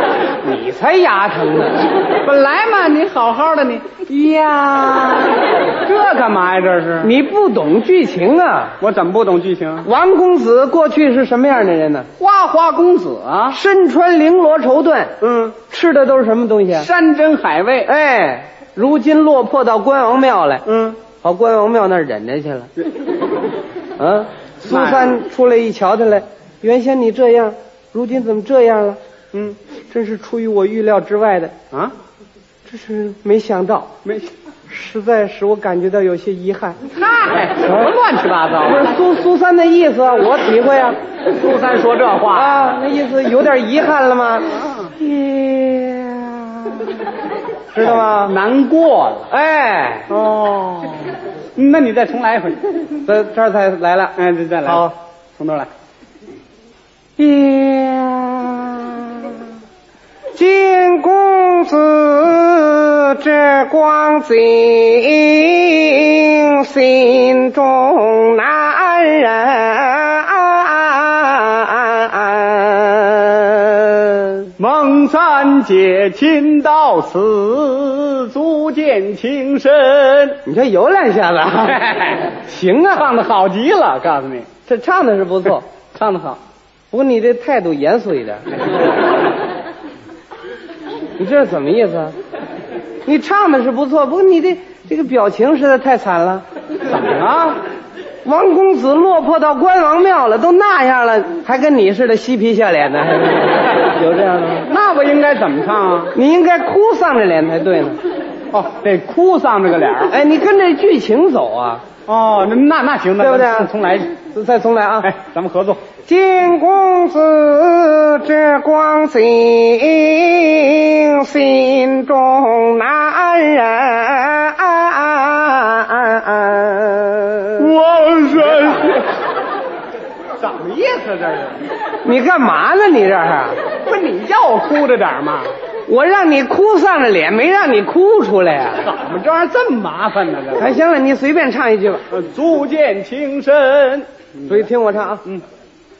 你才牙疼呢！ 本来嘛，你好好的你，呀，这干嘛呀？这是你不懂剧情啊！我怎么不懂剧情？王公子过去是什么样的人呢？花花公子啊，身穿绫罗绸缎，嗯，吃的都是什么东西啊？山珍海味，哎，如今落魄到关王庙来，嗯，跑关王庙那儿忍着去 了。啊，苏三出来一瞧他来，原先你这样，如今怎么这样了？嗯真是出于我预料之外的，啊，真是没想到，没，实在使我感觉到有些遗憾。嗨，哎什么乱七八糟不是的？苏苏三的意思啊，我体会啊，苏三说这话啊，那意思有点遗憾了吗？嗯知道吗？难过了。哎，哦，那你再重来一 回，这这儿才来了。哎，再再来，好，从头来。呀，金公子这光景，心中难忍。孟三姐亲到此，足见情深。你这有两下子 啊，行啊，唱的好极了，告诉你，这唱的是不错，唱的好。不过你这态度严肃一点。你这是怎么意思？啊？你唱的是不错，不过你这这个表情实在太惨了。啊怎么了？王公子落魄到关王庙了，都那样了，还跟你似的嬉皮笑脸的，有这样的吗？那我应该怎么唱啊？你应该哭丧着脸才对呢。哦，得哭丧着个脸儿。哎，你跟着剧情走啊，哦，那那那行，那对不对咱重来一次。再重来啊！哎，咱们合作。金公子这光景，心中难忍。我是， 怎么意思这是？你干嘛呢？你这是？不是你叫我哭着点儿吗？我让你哭丧着脸，没让你哭出来呀、 怎么这玩意儿这么麻烦呢？这哎，行了，你随便唱一句吧。个足见情深。注意听我唱啊。嗯，